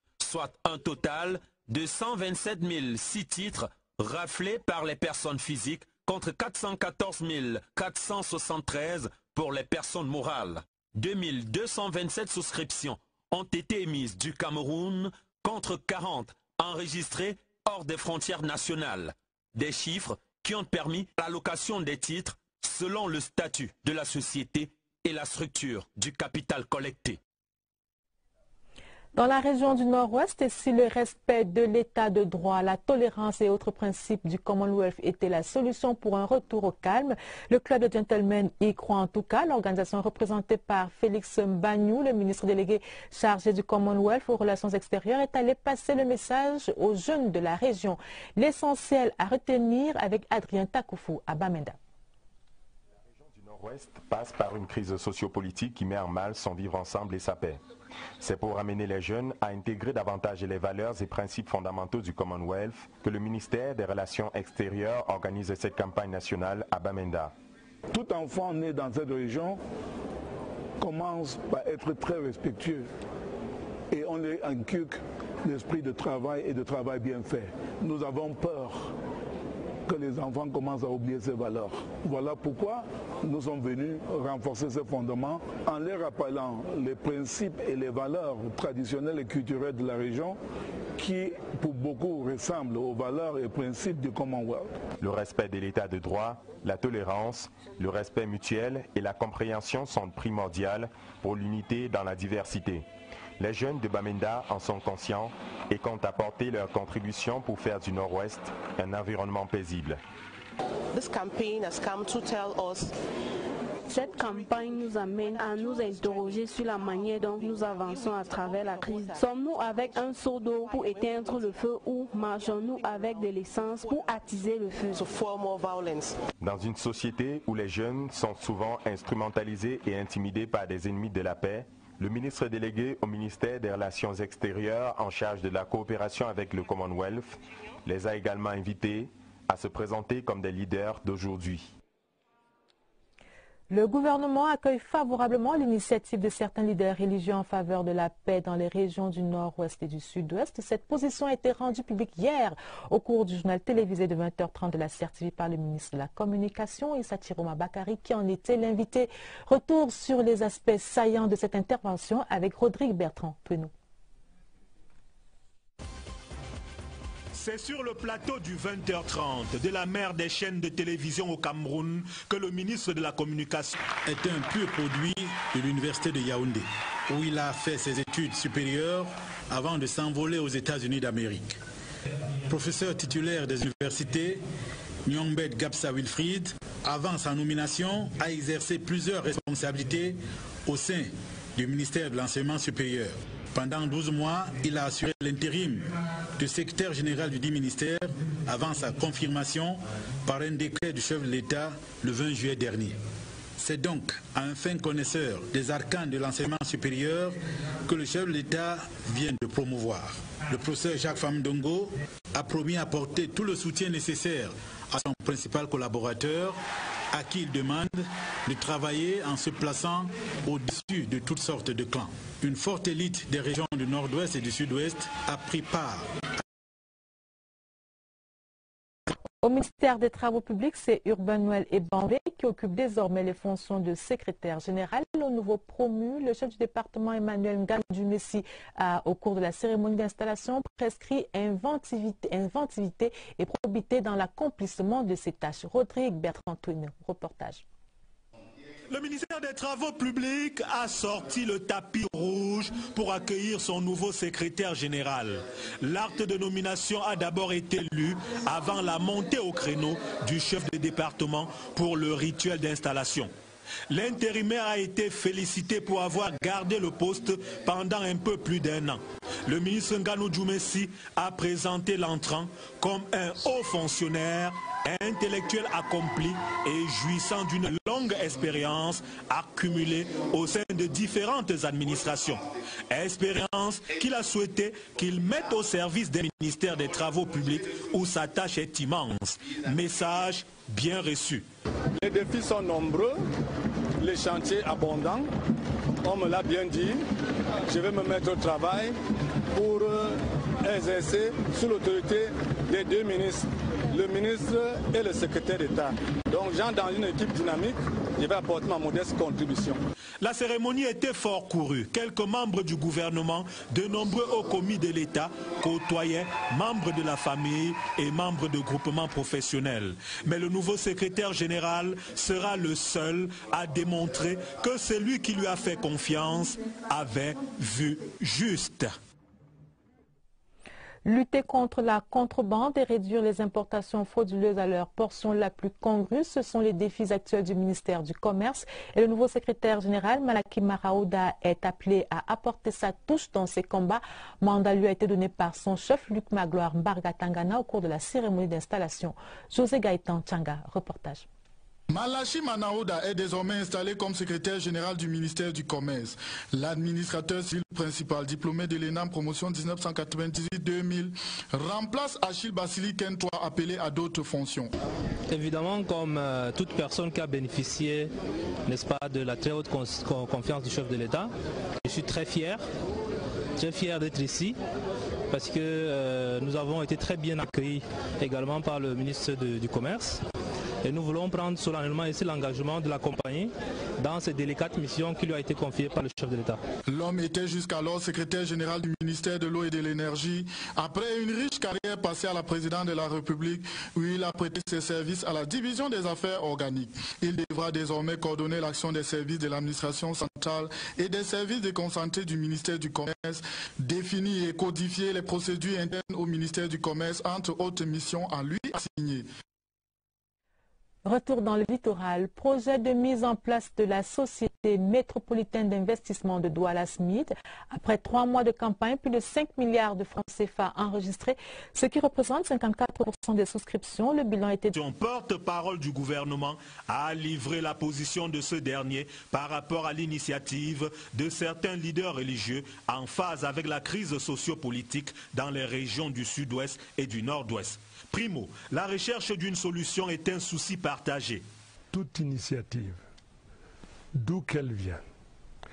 soit un total de 127 006 titres raflés par les personnes physiques contre 414 473 pour les personnes morales. 2227 souscriptions ont été émises du Cameroun contre 40 enregistrées hors des frontières nationales. Des chiffres qui ont permis l'allocation des titres selon le statut de la société et la structure du capital collecté. Dans la région du Nord-Ouest, si le respect de l'état de droit, la tolérance et autres principes du Commonwealth étaient la solution pour un retour au calme, le club de gentlemen y croit en tout cas. L'organisation représentée par Félix Mbagnou, le ministre délégué chargé du Commonwealth aux relations extérieures, est allé passer le message aux jeunes de la région. L'essentiel à retenir avec Adrien Takoufou à Bamenda Nord-Ouest passe par une crise sociopolitique qui met en mal son vivre ensemble et sa paix. C'est pour amener les jeunes à intégrer davantage les valeurs et principes fondamentaux du Commonwealth que le ministère des Relations extérieures organise cette campagne nationale à Bamenda. Tout enfant né dans cette région commence par être très respectueux et on est inculque l'esprit de travail et de travail bien fait. Nous avons peur que les enfants commencent à oublier ces valeurs. Voilà pourquoi nous sommes venus renforcer ces fondements en les rappelant les principes et les valeurs traditionnelles et culturelles de la région qui, pour beaucoup, ressemblent aux valeurs et principes du Commonwealth. Le respect de l'état de droit, la tolérance, le respect mutuel et la compréhension sont primordiales pour l'unité dans la diversité. Les jeunes de Bamenda en sont conscients et comptent apporter leur contribution pour faire du Nord-Ouest un environnement paisible. Cette campagne nous amène à nous interroger sur la manière dont nous avançons à travers la crise. Sommes-nous avec un seau d'eau pour éteindre le feu ou marchons-nous avec de l'essence pour attiser le feu? Dans une société où les jeunes sont souvent instrumentalisés et intimidés par des ennemis de la paix, le ministre délégué au ministère des Relations extérieures en charge de la coopération avec le Commonwealth les a également invités à se présenter comme des leaders d'aujourd'hui. Le gouvernement accueille favorablement l'initiative de certains leaders religieux en faveur de la paix dans les régions du nord-ouest et du sud-ouest. Cette position a été rendue publique hier au cours du journal télévisé de 20h30 de la CRTV par le ministre de la Communication, Issa Tiroma Bakari, qui en était l'invité. Retour sur les aspects saillants de cette intervention avec Rodrigue Bertrand. C'est sur le plateau du 20h30 de la mer des chaînes de télévision au Cameroun que le ministre de la Communication est un pur produit de l'université de Yaoundé, où il a fait ses études supérieures avant de s'envoler aux États-Unis d'Amérique. Professeur titulaire des universités, Nyongbet Gapsa Wilfried, avant sa nomination, a exercé plusieurs responsabilités au sein du ministère de l'Enseignement supérieur. Pendant 12 mois, il a assuré l'intérim de secrétaire général du dit ministère avant sa confirmation par un décret du chef de l'État le 20 juillet dernier. C'est donc à un fin connaisseur des arcanes de l'enseignement supérieur que le chef de l'État vient de promouvoir. Le professeur Jacques Famdongo a promis apporter tout le soutien nécessaire à son principal collaborateur à qui il demande de travailler en se plaçant au-dessus de toutes sortes de clans. Une forte élite des régions du nord-ouest et du sud-ouest a pris part Au ministère des Travaux publics, c'est Urbain Noël et Bambé qui occupent désormais les fonctions de secrétaire général. Au nouveau promu, le chef du département Emmanuel Ngam du Messi au cours de la cérémonie d'installation, prescrit inventivité, et probité dans l'accomplissement de ses tâches. Rodrigue Bertrand reportage. Le ministère des Travaux publics a sorti le tapis rouge pour accueillir son nouveau secrétaire général. L'acte de nomination a d'abord été lu avant la montée au créneau du chef de département pour le rituel d'installation. L'intérimaire a été félicité pour avoir gardé le poste pendant un peu plus d'un an. le ministre Nganou Djoumessi a présenté l'entrant comme un haut fonctionnaire intellectuel accompli et jouissant d'une longue expérience accumulée au sein de différentes administrations. Expérience qu'il a souhaité qu'il mette au service des ministères des Travaux publics où sa tâche est immense. Message bien reçu. Les défis sont nombreux, les chantiers abondants. On me l'a bien dit. Je vais me mettre au travail pour euh, exercer sous l'autorité des deux ministres le ministre et le secrétaire d'État. Donc, j'entre dans une équipe dynamique, je vais apporter ma modeste contribution. La cérémonie était fort courue. Quelques membres du gouvernement, de nombreux hauts commis de l'État côtoyaient membres de la famille et membres de groupements professionnels. Mais le nouveau secrétaire général sera le seul à démontrer que celui qui lui a fait confiance avait vu juste. Lutter contre la contrebande et réduire les importations frauduleuses à leur portion la plus congrue, ce sont les défis actuels du ministère du Commerce. Et le nouveau secrétaire général, Malaki Maraouda, est appelé à apporter sa touche dans ces combats. Mandat lui a été donné par son chef Luc Magloire Mbarga Tangana au cours de la cérémonie d'installation. José Gaëtan Tchanga, reportage. Malachi Manaouda est désormais installé comme secrétaire général du ministère du Commerce. L'administrateur civil principal, diplômé de l'ENAM promotion 1998-2000, remplace Achille Bassili Kentois appelé à d'autres fonctions. Évidemment, comme euh, toute personne qui a bénéficié, n'est-ce pas, de la très haute confiance du chef de l'État, je suis très fier, très fier d'être ici parce que euh, nous avons été très bien accueillis également par le ministre du Commerce. Et nous voulons prendre solennellement ici l'engagement de la compagnie dans ces délicates missions qui lui a été confiées par le chef de l'État. L'homme était jusqu'alors secrétaire général du ministère de l'eau et de l'énergie. Après une riche carrière passée à la présidente de la République, où il a prêté ses services à la division des affaires organiques. Il devra désormais coordonner l'action des services de l'administration centrale et des services déconcentrés du ministère du Commerce, définir et codifier les procédures internes au ministère du Commerce, entre autres missions à lui assignées. Retour dans le littoral, projet de mise en place de la Société métropolitaine d'investissement de Douala-Smith. Après trois mois de campagne, plus de 5 milliards de francs CFA enregistrés, ce qui représente 54% des souscriptions. Le bilan était... Son porte-parole du gouvernement a livré la position de ce dernier par rapport à l'initiative de certains leaders religieux en phase avec la crise sociopolitique dans les régions du sud-ouest et du nord-ouest. Primo, la recherche d'une solution est un souci partagé. Toute initiative, d'où qu'elle vient,